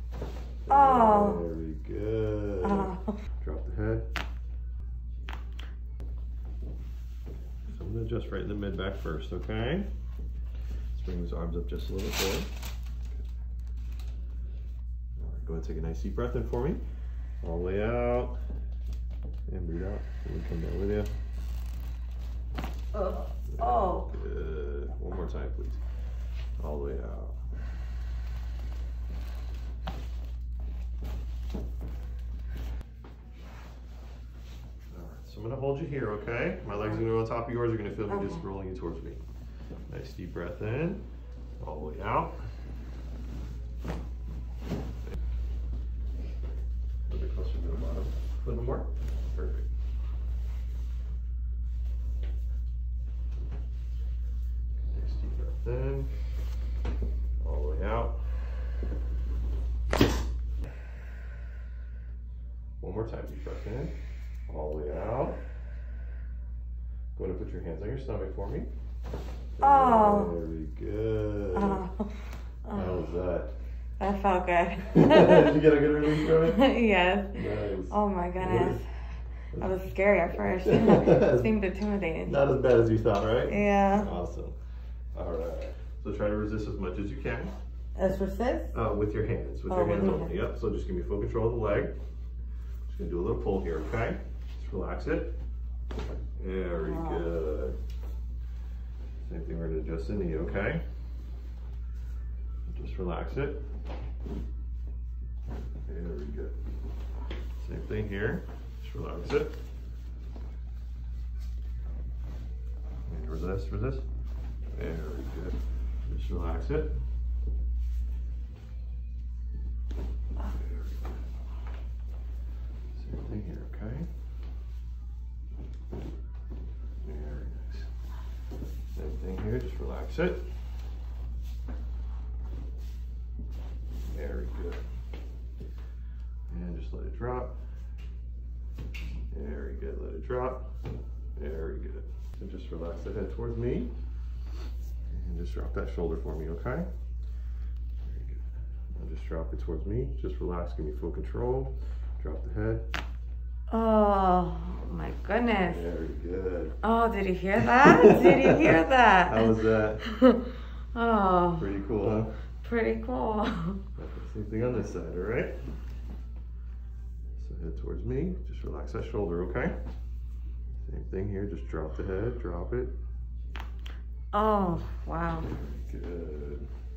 Oh. Very good. Oh. Drop the head. So I'm gonna adjust right in the mid back first, okay? Let's bring those arms up just a little bit forward. Right, go ahead and take a nice deep breath in for me. All the way out. And breathe out. And we come down with you. Oh. Oh. Good. One more time, please. All the way out. I'm gonna hold you here, okay? My legs are gonna go on top of yours. You're gonna feel me just rolling you towards me. Nice deep breath in, all the way out. A little bit closer to the bottom. A little more. Perfect. Nice deep breath in, all the way out. One more time, deep breath in, all the way out. Go ahead and put your hands on your stomach for me. Oh. Very good. Oh. How Oh. was that? That felt good. Did you get a good release from it? yes. Nice. Oh my goodness. That was scary at first. it seemed intimidating. Not as bad as you thought, right? Yeah. Awesome. All right. So try to resist as much as you can As resist? uh, with your hands. With Oh, your hands only. Yep. So just give me full control of the leg. Just gonna do a little pull here, okay? Relax it. Very Wow. good. Same thing. We're gonna adjust the knee, okay? Just relax it. Very good. Same thing here. Just relax it. And resist, resist. Very good. Just relax it. Just relax it. Very good. And just let it drop. Very good, let it drop. Very good. And just relax the head towards me. And just drop that shoulder for me, okay? Very good. Just drop it towards me. Just relax, give me full control. Drop the head. Oh my goodness. Very good. Oh, did you hear that? did you hear that? How was that? oh, Pretty cool, huh? pretty cool. Same thing on this side, all right? So head towards me. Just relax that shoulder, okay? Same thing here. Just drop the head, drop it. Oh, wow. Good.